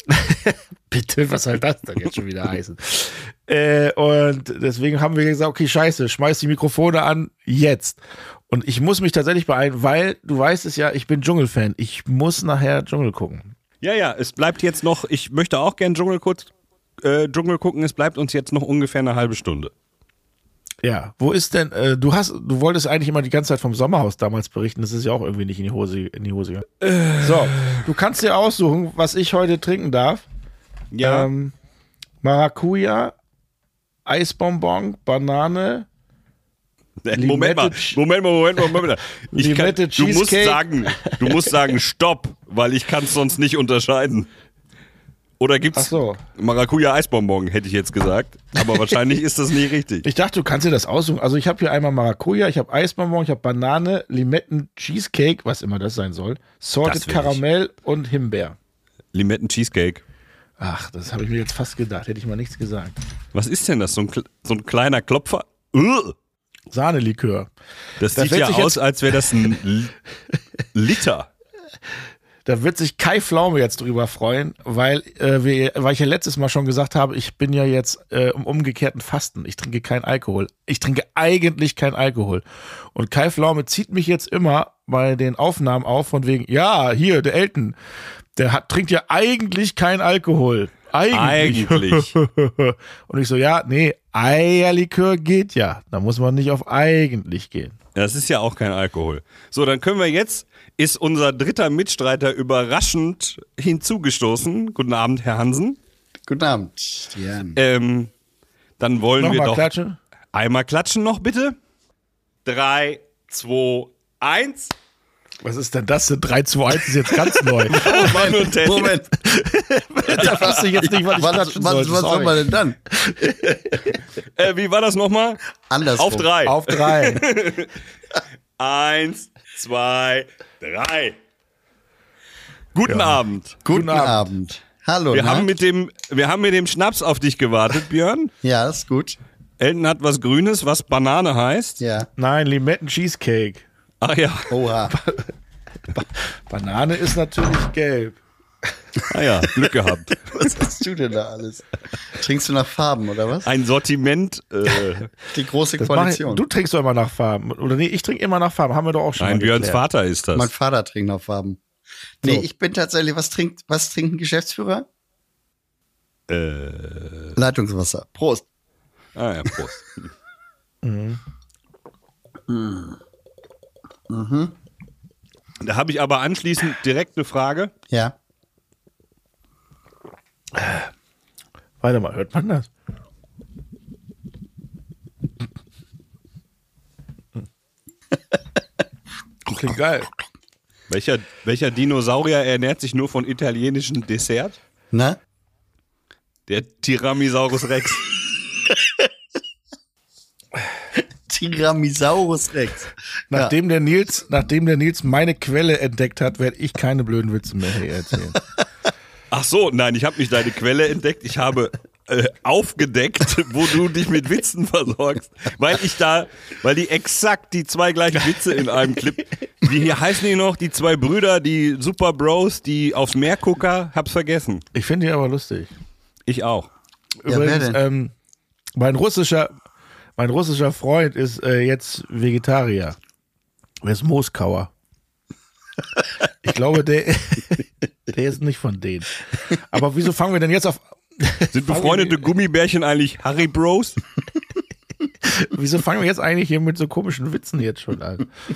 Bitte, was soll das denn jetzt schon wieder heißen? äh, und deswegen haben wir gesagt, okay, scheiße, schmeiß die Mikrofone an, jetzt. Und ich muss mich tatsächlich beeilen, weil du weißt es ja, ich bin Dschungelfan. Ich muss nachher Dschungel gucken. Ja, ja, es bleibt jetzt noch, ich möchte auch gern Dschungel, kurz, äh, Dschungel gucken, es bleibt uns jetzt noch ungefähr eine halbe Stunde. Ja, wo ist denn, äh, du hast, du wolltest eigentlich immer die ganze Zeit vom Sommerhaus damals berichten, das ist ja auch irgendwie nicht in die Hose, in die Hose gegangen. So, du kannst dir aussuchen, was ich heute trinken darf. Ja, Ähm, Maracuja, Eisbonbon, Banane, äh, Moment, mal, Limette- Moment mal, Moment mal, Moment mal. Ich kann, Limette du musst Cheesecake. sagen, du musst sagen, stopp, weil ich kann es sonst nicht unterscheiden. Oder ach gibt's so. Maracuja-Eisbonbon, hätte ich jetzt gesagt. Aber wahrscheinlich ist das nicht richtig. Ich dachte, du kannst dir das aussuchen. Also ich habe hier einmal Maracuja, ich habe Eisbonbon, ich habe Banane, Limetten, Cheesecake, was immer das sein soll, Das Sorted will Karamell und Himbeer. Limetten-Cheesecake. Ach, das habe ich mir jetzt fast gedacht. Hätte ich mal nichts gesagt. Was ist denn das? So ein, kle- so ein kleiner Klopfer? Ugh. Sahnelikör. Das, Das sieht hört ja sich aus, als wäre das ein L- Liter. Da wird sich Kai Pflaume jetzt drüber freuen, weil, äh, wir, weil ich ja letztes Mal schon gesagt habe, ich bin ja jetzt äh, im umgekehrten Fasten. Ich trinke keinen Alkohol. Ich trinke eigentlich keinen Alkohol. Und Kai Pflaume zieht mich jetzt immer bei den Aufnahmen auf von wegen, ja, hier, der Elton, der hat, trinkt ja eigentlich keinen Alkohol. Eigentlich. Eigentlich. Und ich so, ja, nee, Eierlikör geht ja. Da muss man nicht auf eigentlich gehen. Das ist ja auch kein Alkohol. So, dann können wir jetzt, ist unser dritter Mitstreiter überraschend hinzugestoßen. Guten Abend, Herr Hansen. Guten Abend. Jan. Ähm, dann wollen wir Nochmal doch klatschen. einmal klatschen noch bitte. Drei, zwei, eins. Was ist denn das? 3, 2, 1 ist jetzt ganz neu. War nur ein Test. Moment, da wusste ich jetzt nicht, was ich was, klatschen was, sollte. was soll Sorry. man denn dann? Äh, wie war das nochmal? Andersrum. Auf drei. Auf drei. Eins, zwei, drei. Guten Abend. Guten Abend. Hallo. Wir na? haben, mit dem, wir haben mit dem Schnaps auf dich gewartet, Björn. ja, ist gut. Elton hat was Grünes, was Banane heißt. Ja. Nein, Limetten Cheesecake. Ach ja, Oha. Banane ist natürlich gelb. ah ja, Glück gehabt. Was hast du denn da alles? Trinkst du nach Farben oder was? Ein Sortiment. Äh, Die große Das mach ich, Koalition. du trinkst doch immer nach Farben. Oder nee, ich trinke immer nach Farben. Haben wir doch auch schon. nein, mal Björns geklärt. Vater ist mein das. Vater trinkt nach Farben. Nee, So. ich bin tatsächlich, was trinkt, was trinken Geschäftsführer? Äh, Leitungswasser. Prost. ah ja, Prost. Mhm. Da habe ich aber anschließend direkt eine Frage. Ja. Warte mal, hört man das? Klingt geil. Welcher, welcher Dinosaurier ernährt sich nur von italienischem Dessert? Na? Der Tyrannosaurus Rex. Tyrannosaurus Rex. ja. Nachdem, der Nils, nachdem der Nils meine Quelle entdeckt hat, werde ich keine blöden Witze mehr hier erzählen. Ach so, nein, ich habe nicht deine Quelle entdeckt. Ich habe äh, aufgedeckt, wo du dich mit Witzen versorgst, weil ich da, weil die exakt die zwei gleichen Witze in einem Clip. Wie hier heißen die noch? Die zwei Brüder, die Super Bros, die aufs Meer gucker. Hab's vergessen. Ich finde die aber lustig. Ich auch. Ja, wer Übrigens, denn? ähm, mein russischer, mein russischer Freund ist äh, jetzt Vegetarier. Er ist Mooskauer. Ich glaube, der, der ist nicht von denen. Aber wieso fangen wir denn jetzt auf, Sind befreundete Gummibärchen eigentlich Harry Bros? wieso fangen wir jetzt eigentlich hier mit so komischen Witzen jetzt schon an?